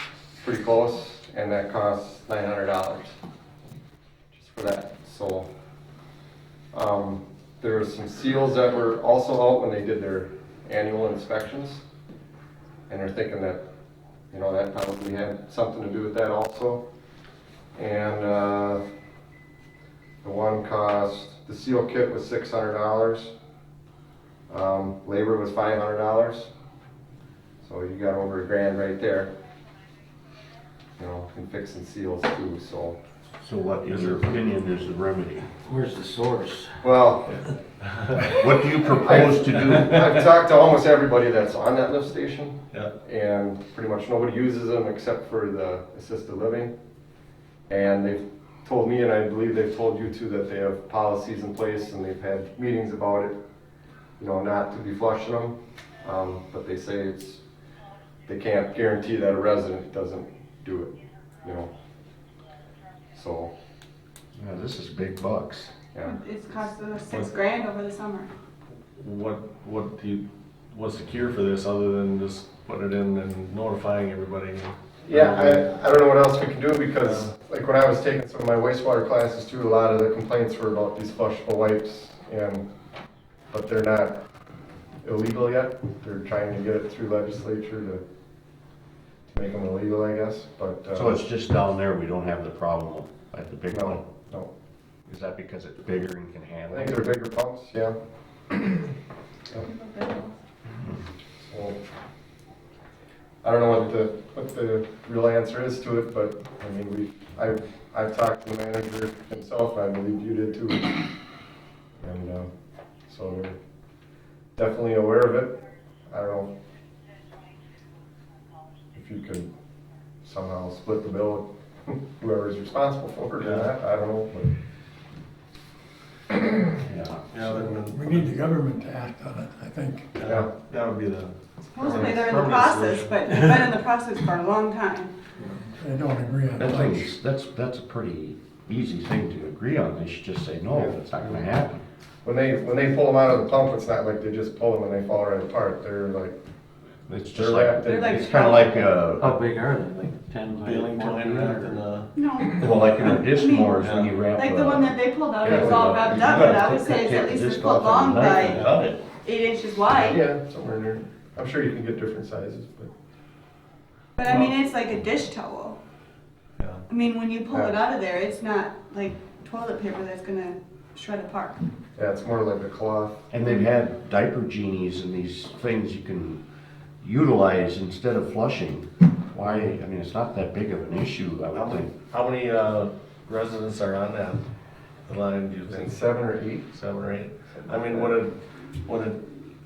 pretty close, and that costs nine hundred dollars just for that, so. Um, there were some seals that were also out when they did their annual inspections, and they're thinking that, you know, that probably had something to do with that also. And, uh, the one cost, the seal kit was six hundred dollars. Um, labor was five hundred dollars. So you got over a grand right there. You know, in fixing seals too, so. So what, in your opinion, is the remedy? Where's the source? Well, What do you propose to do? I've talked to almost everybody that's on that lift station. Yeah. And pretty much nobody uses them except for the assisted living. And they've told me, and I believe they've told you too, that they have policies in place and they've had meetings about it. You know, not to be flushing them, um, but they say it's, they can't guarantee that a resident doesn't do it, you know? So, Yeah, this is big bucks. yeah. It's cost us six grand over the summer. What, what do you, what's the cure for this other than just putting it in and notifying everybody? Yeah, I, I don't know what else we can do because, like, when I was taking some of my wastewater classes too, a lot of the complaints were about these flushable wipes and, but they're not illegal yet. They're trying to get it through legislature to, to make them illegal, I guess, but. uh, So it's just down there, we don't have the problem at the big one? No, no. Is that because it's bigger and can I handle think it? they're bigger pumps, yeah. So, I don't know what the, what the real answer is to it, but, I mean, we, I, I've talked to the manager himself, and I believe you did too. And, uh, so we're definitely aware of it. I don't know if you could somehow split the bill, with whoever's responsible for it or not, I don't know, but. Yeah. Yeah, then, We need the government to act on it, I think. Yeah. that, that would be the, Supposedly they're in the Permanent process, solution. but they've been in the process for a long time. They don't agree on That much. thing's, that's, that's a pretty easy thing to agree on, they should just say, no, that's not gonna happen. When they when they pull them out of the pump, it's not like they just pull them and they fall right apart. They're like It's They're just like, wrapped in- They're it's kinda like uh, How a, big are they, like ten by feeling fourteen? plan rather than, or- uh, No, well, like in a disc more is when you wrap like the one a. that they pulled out, Yeah, it was we all don't- wrapped you up, gotta but I would take say it's that at least a disc foot off with a long knife and by cut it. eight inches wide. yeah, somewhere near. I'm sure you can get different sizes, but But I mean, it's like a dish towel. yeah. I mean, when you pull Yeah. it out of there, it's not like toilet paper that's gonna shred apart. yeah, it's more like a cloth. And they've had diaper genies and these things you can utilize instead of flushing. Why, I mean, it's not that big of an issue, I How would many, think. how many, uh, residents are on that line, do you Is it think? seven or eight? Seven or eight? I mean, would it, would it